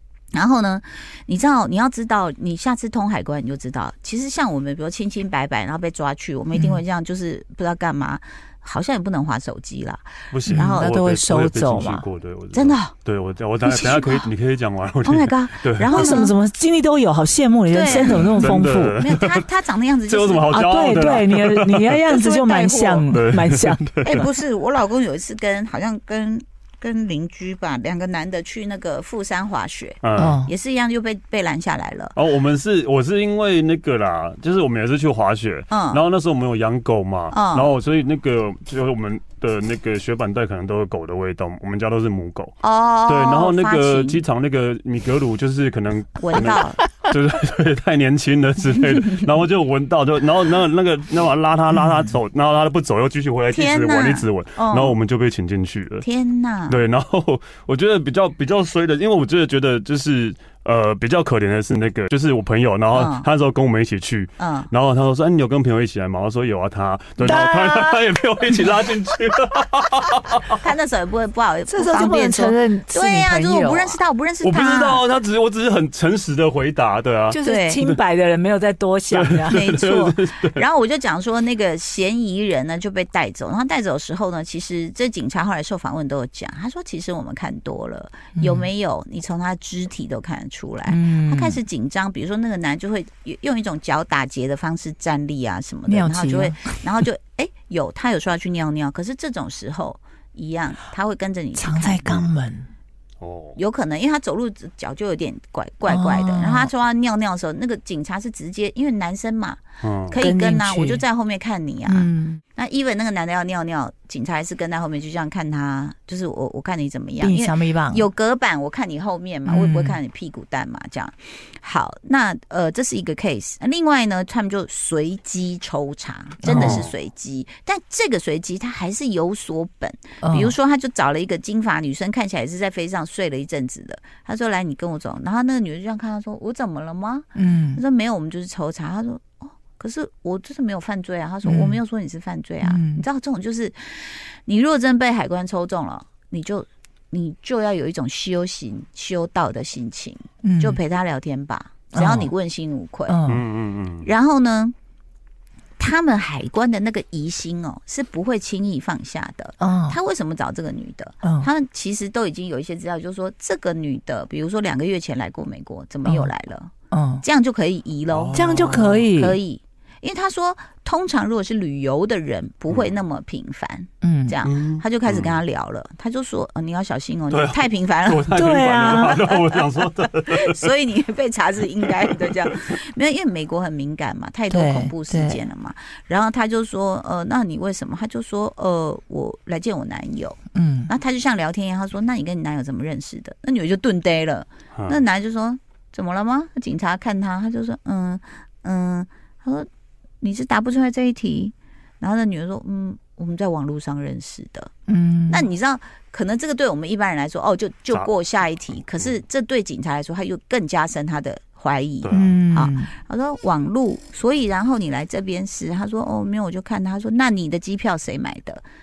然后呢，你知道你要知道，你下次通海关你就知道，其实像我们比如清清白白，然后被抓去，我们一定会这样，就是不知道干嘛，好像也不能划手机啦，不行，然后我他也都会被收我也被进走去嘛过对，我知道真的。对我我等下 你进去等下可以过你可以讲完，我 Oh 觉 my 得 god！对，然后为什么呢什么经历都有，好羡慕你人对生怎么那么丰真富 的没有他，他长那样子 这有就什是么好啊？骄傲对哦的啦？ 对，你的你的样子就蛮像就，带货蛮 像，哎、啊不是，我老公有一次跟好像跟跟邻居吧，两个男的去那个富山滑雪，嗯。哦，也是一样就被被拦下来了。哦，我们是我是因为那个啦，就是我们也是去滑雪，嗯，然后那时候我们有养狗嘛，嗯然后所以那个就是我们的那个雪板带可能都有狗的味道，我们家都是母狗。哦，对，然后那发个情机场那个米格鲁就是可能闻到了，就是对太年轻了之 类的，然后就闻到就然后那那个那我拉他拉他走，然后他不走又继续回来一天直哪哦闻一直闻，然 然后我们就被请进去了。嗯天哪， 对，然后我觉得比较比较衰的，因为我真的觉得就是呃比较可怜的是那个就是我朋友，然后嗯他那时候跟我们一起去，嗯，然后他就说：“哎、你有跟朋友一起来吗？”我说：“有啊，他。” 对，然后当他然他也被我一起拉进去了。他那时候也不会不好，这时不候就方不便能承说。认是对你呀、朋就是友我不啊认识， 他，我不认识他，我不知道，啊他只是我只是很诚实的回答，对 啊，就是清白的人没有再多想 呀。没错。然后我就讲说，那个嫌疑人呢就被带走，然后带走的时候呢，其实这警察后来受访问都有讲，他说其实我们看多了，有没有？你从他肢体都看得出来。嗯他开始紧张，比如说那个男就会用一种脚打结的方式站立啊什么的，尿然后急就会了，然后就 哎、有他有说要去尿尿，可是这种时候一样，他会跟着你去藏看在肛门，哦，有可能，因为他走路脚就有点怪怪怪的。哦然后他说他尿尿的时候，那个警察是直接，因为男生嘛嗯，可以跟跟进啊，去我就在后面看你啊。嗯，那 even 那个男的要尿尿，警察还是跟在后面就这样看他，就是我我看你怎么样，比因你为强没棒，有隔板，我看你后面嗯嘛，我也不会看你屁股蛋嘛，这样。好，那呃，这是一个 case。另外呢，他们就随机抽查，真的是随机，哦但这个随机它还是有所本。嗯，比如说，他就找了一个金发女生，看起来也是在飞机上睡了一阵子的。他说：“来，你跟我走。”然后那个女的就这样看他说：“我怎么了吗？”他嗯，说：“没有，我们就是抽查。”他说：“哦，可是我就是没有犯罪啊。”他说：“嗯我没有说你是犯罪啊。嗯你知道这种就是，你如果真被海关抽中了，你就你就要有一种修行修道的心情，嗯就陪他聊天吧，只要你问心无愧。嗯嗯嗯嗯，然后呢，他们海关的那个疑心哦，是不会轻易放下的。嗯他为什么找这个女的？嗯他们其实都已经有一些资料，就是说这个女的，比如说两个月前来过美国，怎么又来了？嗯，这样就可以移喽，哦这样就可以，可以。因为他说通常如果是旅游的人不会那么频繁，嗯这，样嗯，他就开始跟他聊了，他就说：“哦，你要小心哦，对啊你太频繁 了，我太频繁啊了吧，那我想说，所以你被查是应该的。”这样，没有，因为美国很敏感嘛，太多对恐怖事对件了嘛。然后他就说：“呃，那你为什么？”他就说：“呃，我来见我男友。”嗯，然后他就像聊天一样，他说：“那你跟你男友怎么认识的？”那女的就顿呆了。 嗯那男的就说：“怎么了吗？”警察看他，他就说：“嗯嗯。”他说：“你是答不出来这一题。”然后那女的说：“嗯，我们在网络上认识的。嗯，那你知道，可能这个对我们一般人来说，哦，就就过下一题。可是这对警察来说，他又更加深他的怀疑。对嗯好他说：“网络，所以然后你来这边是？”他说：“哦，没有，我就看他。”他说：“那你的机票谁买的？”